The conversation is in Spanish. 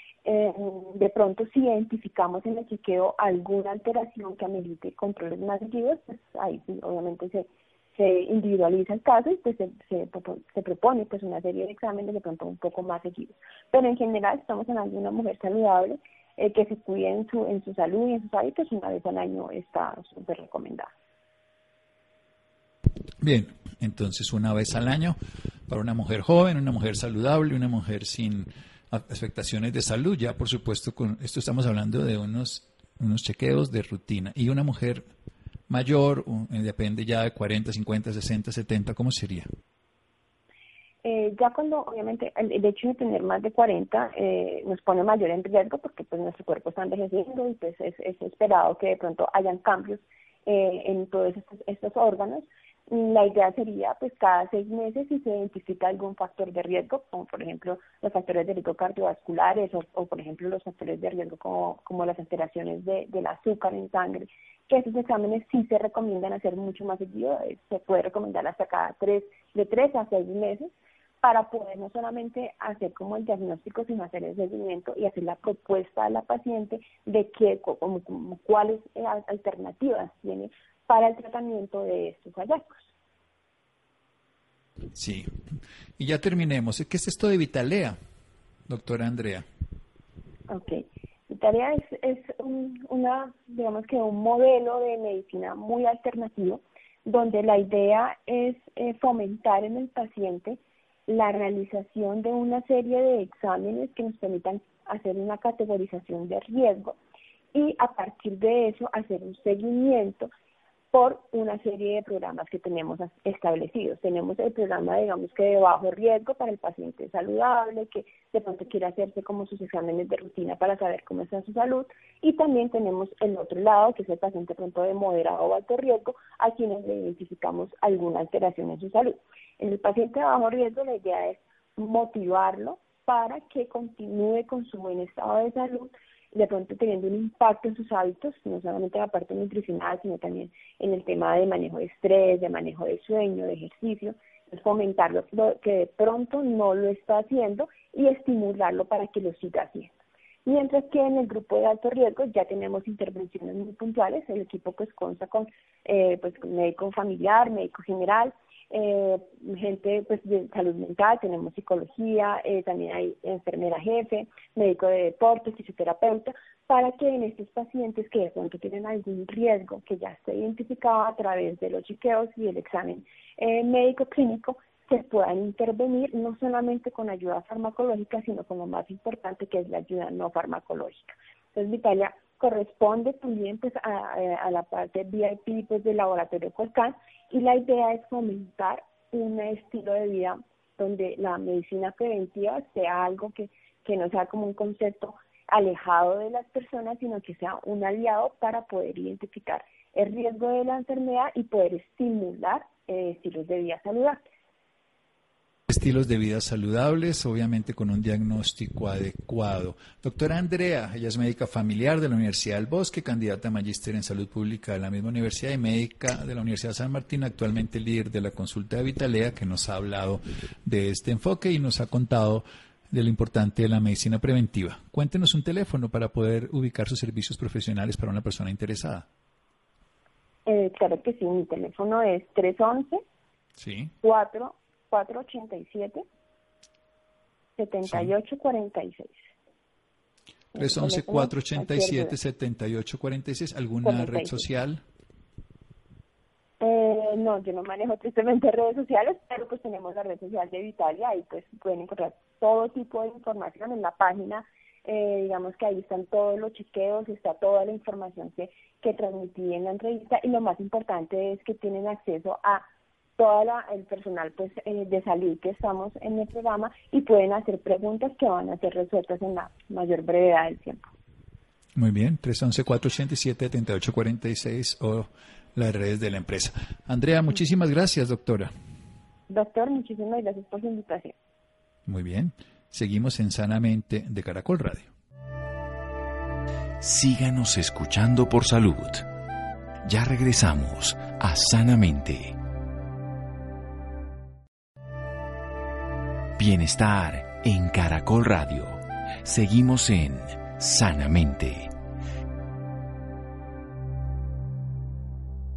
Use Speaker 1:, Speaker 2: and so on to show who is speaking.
Speaker 1: Eh, de pronto si identificamos en el chequeo alguna alteración que amerite controles más seguidos, pues ahí obviamente se, se individualiza el caso y pues se, se, propone pues una serie de exámenes de pronto un poco más seguidos. Pero en general estamos hablando de una mujer saludable eh, que se cuide en su, en su salud y en sus hábitos una vez al año está súper recomendada.
Speaker 2: Bien, entonces una vez al año para una mujer joven, una mujer saludable, una mujer sin afectaciones de salud. Ya, por supuesto, con esto estamos hablando de unos, unos chequeos de rutina. Y una mujer mayor, eh, depende ya de 40, 50, 60, 70, ¿cómo sería?
Speaker 1: Eh, ya cuando, obviamente, el, hecho de tener más de 40 eh, nos pone mayor en riesgo porque pues nuestro cuerpo está envejeciendo y pues es, es esperado que de pronto hayan cambios eh, en todos estos, órganos. La idea sería, pues, cada seis meses si se identifica algún factor de riesgo, como por ejemplo los factores de riesgo cardiovasculares o, por ejemplo los factores de riesgo como, como las alteraciones de, del azúcar en sangre, que esos exámenes sí se recomiendan hacer mucho más seguido, eh, se puede recomendar hasta cada tres, de tres a seis meses, para poder no solamente hacer como el diagnóstico, sino hacer el seguimiento y hacer la propuesta a la paciente de qué, como, cuáles eh, alternativas tiene para el tratamiento de estos hallazgos.
Speaker 2: Sí. Y ya terminemos. ¿Qué es esto de Vitalea, doctora Andrea?
Speaker 1: Ok. Vitalea es, es una, digamos que un modelo de medicina muy alternativo, donde la idea es eh, fomentar en el paciente la realización de una serie de exámenes que nos permitan hacer una categorización de riesgo y a partir de eso hacer un seguimiento por una serie de programas que tenemos establecidos. Tenemos el programa, digamos que de bajo riesgo para el paciente saludable, que de pronto quiere hacerse como sus exámenes de rutina para saber cómo está su salud. Y también tenemos el otro lado, que es el paciente pronto de moderado o alto riesgo, a quienes le identificamos alguna alteración en su salud. En el paciente de bajo riesgo la idea es motivarlo para que continúe con su buen estado de salud, de pronto teniendo un impacto en sus hábitos, no solamente en la parte nutricional, sino también en el tema de manejo de estrés, de manejo de sueño, de ejercicio, fomentarlo que de pronto no lo está haciendo y estimularlo para que lo siga haciendo. Mientras que en el grupo de alto riesgo ya tenemos intervenciones muy puntuales, el equipo pues consta con eh, pues, médico familiar, médico general, eh, gente pues de salud mental, tenemos psicología, eh, también hay enfermera jefe, médico de deportes, fisioterapeuta, para que en estos pacientes que de pronto tienen algún riesgo que ya esté identificado a través de los chequeos y el examen eh, médico clínico, se puedan intervenir no solamente con ayuda farmacológica, sino con lo más importante que es la ayuda no farmacológica. Entonces, Vitalia corresponde también pues a, la parte VIP pues del laboratorio Colcan y la idea es fomentar un estilo de vida donde la medicina preventiva sea algo que, que no sea como un concepto alejado de las personas, sino que sea un aliado para poder identificar el riesgo de la enfermedad y poder estimular eh, estilos de vida saludables
Speaker 2: estilos de vida saludables, obviamente con un diagnóstico adecuado. Doctora Andrea, ella es médica familiar de la Universidad del Bosque, candidata a magíster en salud pública de la misma universidad y médica de la Universidad de San Martín, actualmente líder de la consulta de Vitalea, que nos ha hablado de este enfoque y nos ha contado de lo importante de la medicina preventiva. Cuéntenos un teléfono para poder ubicar sus servicios profesionales para una persona interesada.
Speaker 1: Eh, claro que sí, mi teléfono es 311
Speaker 2: sí.
Speaker 1: 4 487 7846.
Speaker 2: 311 487 7846. ¿Alguna red social?
Speaker 1: Eh, no, yo no manejo tristemente redes sociales, pero pues tenemos la red social de Vitalia y pues pueden encontrar todo tipo de información en la página. Eh, digamos que ahí están todos los chequeos, está toda la información que, que transmití en la entrevista y lo más importante es que tienen acceso a toda el personal pues eh, de salud que estamos en el programa y pueden hacer preguntas que van a ser resueltas en la mayor brevedad del tiempo.
Speaker 2: Muy bien, 311-487-7846 o las redes de la empresa. Andrea, muchísimas gracias, doctora.
Speaker 1: Doctor, muchísimas gracias por su invitación.
Speaker 2: Muy bien, seguimos en Sanamente de Caracol Radio.
Speaker 3: Síganos escuchando por salud. Ya regresamos a Sanamente. Bienestar en Caracol Radio. Seguimos en Sanamente.